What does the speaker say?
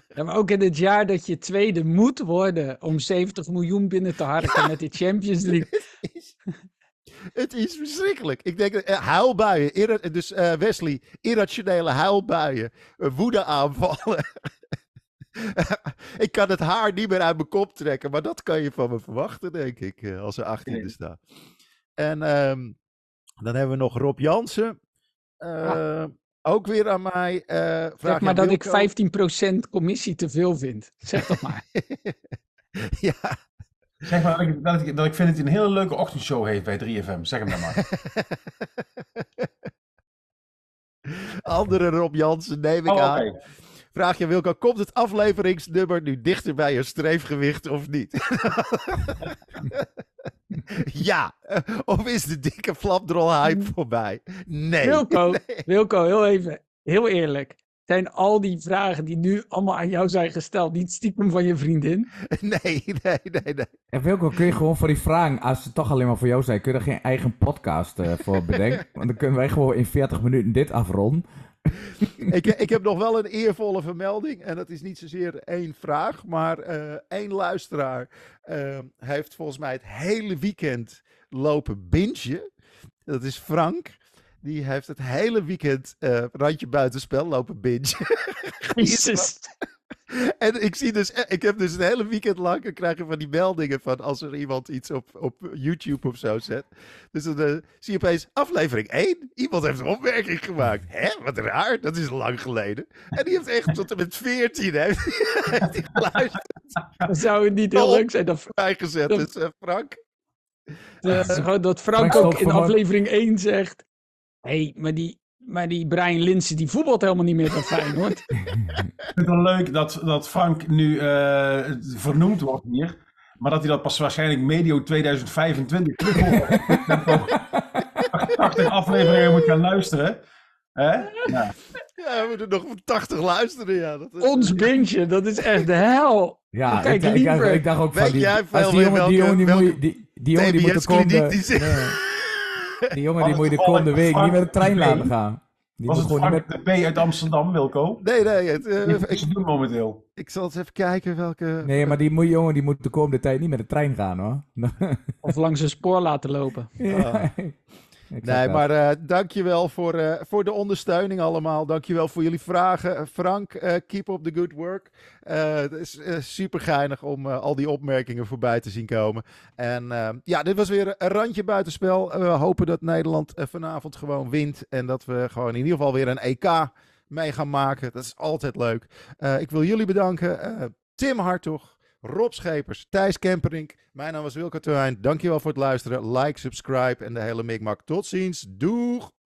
Ja, maar ook in het jaar dat je tweede moet worden om 70 miljoen binnen te harken met de Champions League. Het is, het is verschrikkelijk. Ik denk, eh, huilbuien, irra- dus eh, Wesley, irrationele huilbuien, eh, woedeaanvallen. ik kan het haar niet meer uit mijn kop trekken, maar dat kan je van me verwachten, denk ik, als er 18e staat. En ehm, dan hebben we nog Rob Jansen. Eh, Ook weer aan mij. eh vraag Zeg maar dat ik Wilco. 15% commissie te veel vind. Zeg dat maar. ja, Zeg maar dat ik, dat, ik, dat ik vind dat hij een hele leuke ochtendshow heeft bij 3FM. Zeg hem dan maar. andere Rob Jansen neem ik Oh, aan. Vraag je Wilco, komt het afleveringsnummer nu dichter bij je streefgewicht of niet? ja. Eh, Of is de dikke flapdrol hype voorbij? Nee. Wilco, Wilco, heel even. Heel eerlijk. Zijn al die vragen die nu allemaal aan jou zijn gesteld niet stiekem van je vriendin? Nee, nee, nee, nee. En Wilco, kun je gewoon voor die vragen, als ze toch alleen maar voor jou zijn, kun je er geen eigen podcast eh, voor bedenken? Want dan kunnen wij gewoon in 40 minuten dit afronden. ik, ik heb nog wel een eervolle vermelding. En dat is niet zozeer één vraag. Maar eh, één luisteraar eh, heeft volgens mij het hele weekend lopen bingen. Dat is Frank. Die heeft het hele weekend eh, randje buitenspel lopen bingen. Jezus. En ik zie dus, ik heb dus een hele weekend lang, krijg je van die meldingen van als er iemand iets op, op YouTube of zo zet. Dus dan eh, zie je opeens aflevering 1. Iemand heeft een opmerking gemaakt. Hè, wat raar, dat is lang geleden. En die heeft echt tot en met 14 heeft, heeft die geluisterd Zou het niet heel leuk zijn dat, bijgezet. Dat- eh, Frank, eh, dat Frank Frank ook in aflevering 1 zegt... Hé, hey, maar, die, maar die Brian Linsen die voetbalt helemaal niet meer zo fijn hoor. Ik vind het wel leuk dat, dat Frank nu eh, vernoemd wordt hier. Maar dat hij dat pas waarschijnlijk medio 2025 terug hoort. 80 afleveringen moet gaan luisteren. Hè? Ja. ja, we moeten nog voor 80 luisteren. Ja, dat is, Ons bintje, dat is echt de hel. Ja, Kijk, ik, ik, ik, liever- ik dacht ook van die, als die jongen, die jongen die, moet je- die, die jongen die moet die Nee. Die jongen die moet je de komende week niet met de trein de laten gaan. Die Was moet het gewoon niet Frank met... de P uit Amsterdam, Wilco? Nee, nee. Het, eh, Die moet ik, ze doen momenteel. ik zal eens even kijken welke... Nee, maar die moet- jongen die moet de komende tijd niet met de trein gaan hoor. Of langs een spoor laten lopen. Ja. Zeg Nee, maar eh dankjewel voor, eh, voor de ondersteuning allemaal. Dankjewel voor jullie vragen. Eh, Frank, keep up the good work. Het is super geinig om al die opmerkingen voorbij te zien komen. En ja, dit was weer een randje buitenspel. We hopen dat Nederland vanavond gewoon wint. En dat we gewoon in ieder geval weer een EK mee gaan maken. Dat is altijd leuk. Ik wil jullie bedanken. Tim Hartog. Rob Schepers, Thijs Kemperink. Mijn naam is Wilco Terwijn. Dankjewel voor het luisteren. Like, subscribe en de hele mikmak. Tot ziens. Doeg!